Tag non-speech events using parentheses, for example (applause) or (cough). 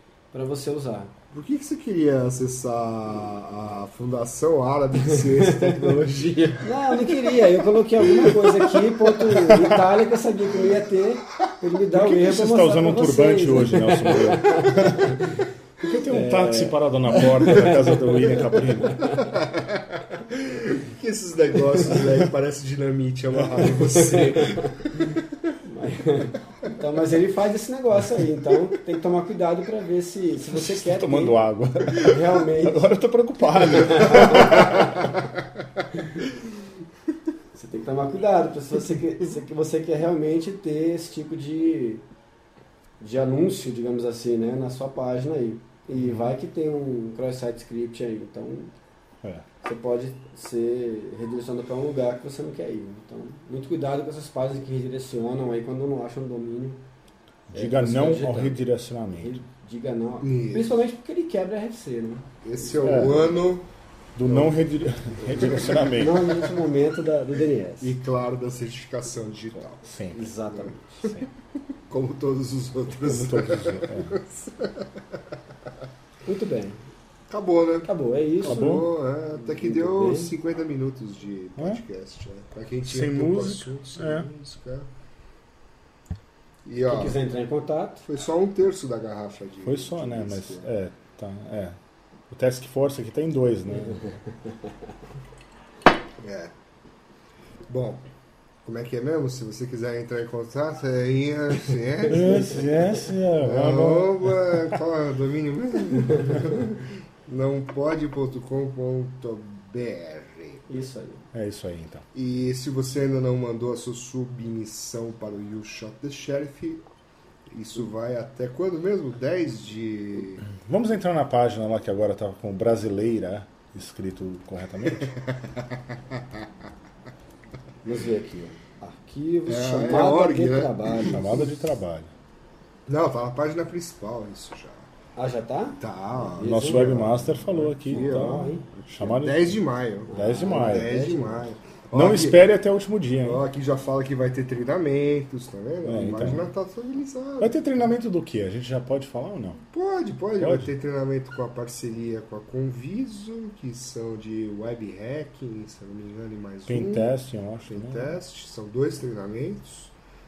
para você usar. Por que, que você queria acessar a Fundação Árabe de Ciência e Tecnologia? Não, eu não queria. Eu coloquei alguma coisa aqui, ponto Itália, que eu sabia que não ia ter. Ele me dá Por o que, que erro você pra está mostrar usando um pra vocês, turbante né? hoje, Nelson (laughs) Moreira? Por que tem um táxi parado na porta da casa do William (laughs) Caprino? Por que esses negócios, velho, que parece dinamite amarrado em você? Então, mas ele faz esse negócio aí. Então tem que tomar cuidado para ver se, se você Vocês quer estão tomando ter, água. realmente. Agora eu tô preocupado. Você tem que tomar cuidado, porque se você, quer- se que você quer realmente ter esse tipo de, de anúncio, digamos assim, né, na sua página aí. E vai que tem um cross-site script aí, então É. você pode ser redirecionado para um lugar que você não quer ir. né? Então, muito cuidado com essas páginas que redirecionam aí quando não acham o domínio. É, Diga você não vai ao digitar. redirecionamento. Diga não. Isso. Principalmente porque ele quebra RFC, né? Esse é o É. ano, Do não redire- (laughs) redirecionamento. Não no último momento da, do DNS. e claro, da certificação digital. Sempre. Exatamente. sempre. Como todos os outros. Como todos os é. outros. Muito bem. Acabou, né? Acabou, é isso. Acabou, é, até que Muito deu bem. 50 minutos de podcast. É. Pra quem tinha Sem pouco música, assunto, sem é. música. é. E Quem ó, quiser entrar em contato, foi só um terço da garrafa de. Foi só, de né? whisky, Mas é, tá, é. O Task Force aqui tem dois, né? É. Bom, como é que é mesmo? Se você quiser entrar em contato, é INCS. Yes, yes, yeah, vamos. Arroba, É qual é o domínio mesmo? Nãopode.com.br isso aí. É isso aí então. E se você ainda não mandou a sua submissão para o You Shot the Sheriff, isso vai até quando mesmo? 10 de. Vamos entrar na página lá que agora tá com brasileira escrito corretamente? (laughs) Vamos ver aqui. ó. Arquivos, É, chamada é org, de né? trabalho. Chamada de trabalho. Não, tá na página principal isso já. Ah, já tá? Então, Tá, ó. O nosso Isso, webmaster falou aqui, Aqui, ó. tá? Chamada 10 de maio. 10 de maio. 10 de maio. Ó, Não aqui- espere até o último dia, hein? Ó, aqui já fala que vai ter treinamentos, tá vendo? É, então. A página tá estabilizada. Vai ter treinamento do que? A gente já pode falar ou não? Pode, pode, Vai Pode? ter treinamento com a parceria com a Conviso, que são de web hacking, se eu não me engano, e mais um. Pen testing, eu acho. Pen Né? test. São dois treinamentos.